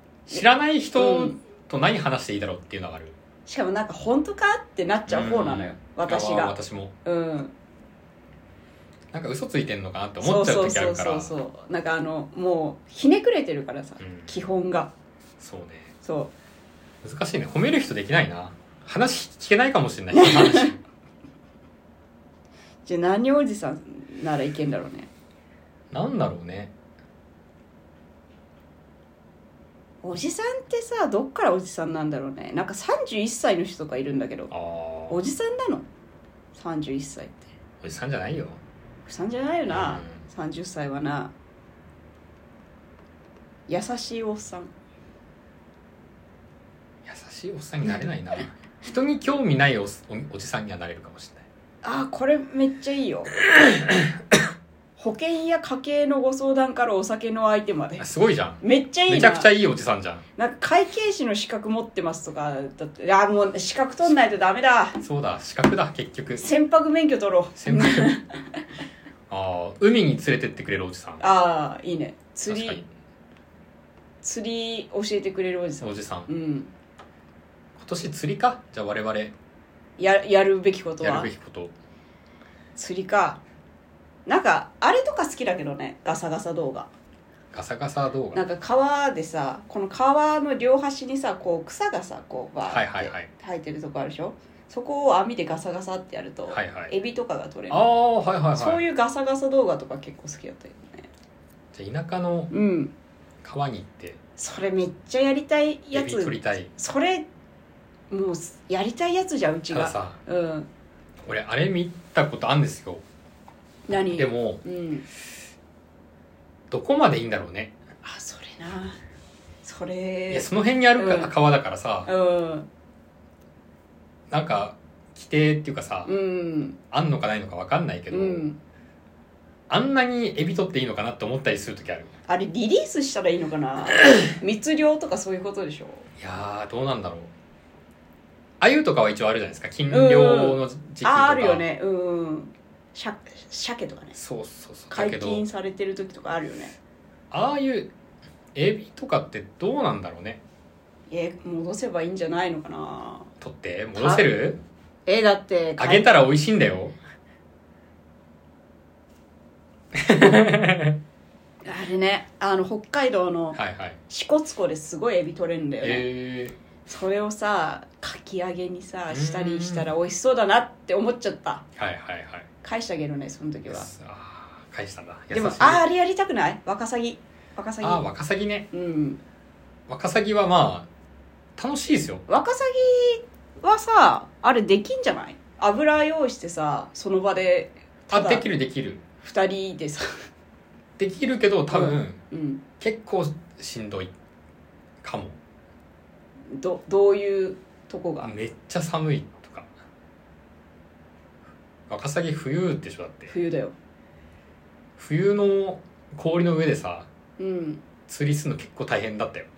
知らない人うんと何話していいだろうっていうのがあるしかもなんか本当かってなっちゃう方なのよ、うんあ私ーが私もうんなんか嘘ついてんのかなってそ思っうちゃそうう時あそるうかそらうそうなんかあのもうひねくれてるからさ、うん基本がそうねそ難しいね褒める人できないな話聞けないかもしれない 話うじゃあ何おじさんならいけんだろうねなんだろうねおじさんってさどっからおじさんなんだろうねなんか31歳の人とかいるんだけどああおおじさんなの31歳ってじさんじゃないよおじさんじゃないよな、う30歳はな優しいおっさん優しいおっさんになれないな人に興味ないおっおおじさんにはなれるかもしれないあーこれめっちゃい いよ保険や家計のご相談からお酒の相手まであすごいじゃんめっちゃいいなめちゃくちゃいいおじさんじゃんなんか会計士の資格持ってますとかだってあーもう資格取んないとダメだそうだ資格だ結局船舶免許取ろう先輩 ああ海に連れてってくれるおじさんああいいね釣確かりに釣り教えてくれるおじさんおじさんうん今年釣りかじゃあ我々やややるべきことるはべきこと釣りかなんかあれとか好きだけどねガサガサ動画ガサガサ動な画んか川でさこの川の両端にさこう草がさこうバはいーはっいてはい生えてるとこあるでしょそこを網でガサガサってやると、はいはいエビとかが取れああるはいはいはいそういうガサガサ動画とか結構好きだったよねじゃあ田舎のうん川に行ってそれめっちゃやりたいエやビ取つりたいそれもうやりたいやつじゃんうちただがさうん俺あれ見たことあるんですよ何でもうんどこまでいいんだろうねあそれなそいやれその辺にあるかうん川だからさうんなんか規定っていうかさうんあんのかないのか分かんないけうどんあんなにエビ取っていいのかなって思ったりする時あるあれリリースしたらいいのか な密漁とかそういうことでしょいやーどうなんだろうアユとかは一応あるじゃないですか禁漁の時期とかあーあるよねうんしゃ鮭とかねそうそうそうだ解けど禁されてる時とかあるよねああいうエビとかってどうなんだろうねえ戻せばいいんじゃないのかな取って戻せるえだってあげたら美味しいんだよあれねあの北海道はのいはい支笏湖ですごいエビ取れるんだよね、えそれをさかき揚げにさしたりしたら美味しそうだなって思っちゃったー、はいはいはい返してあげるねその時はあー返したんだ優しいでもあーあれやりたくないワカサギワカサギあーワカサギねうんワカサギはまあ楽しいですよワカサギはさあれできんじゃない油用意してさその場であただできるできる2人でさできるけど多分、ううん結構しんどいかもどどういうとこがめっちゃ寒いとかワカサギ冬でしょだって冬だよ冬の氷の上でさうん釣りするの結構大変だったよ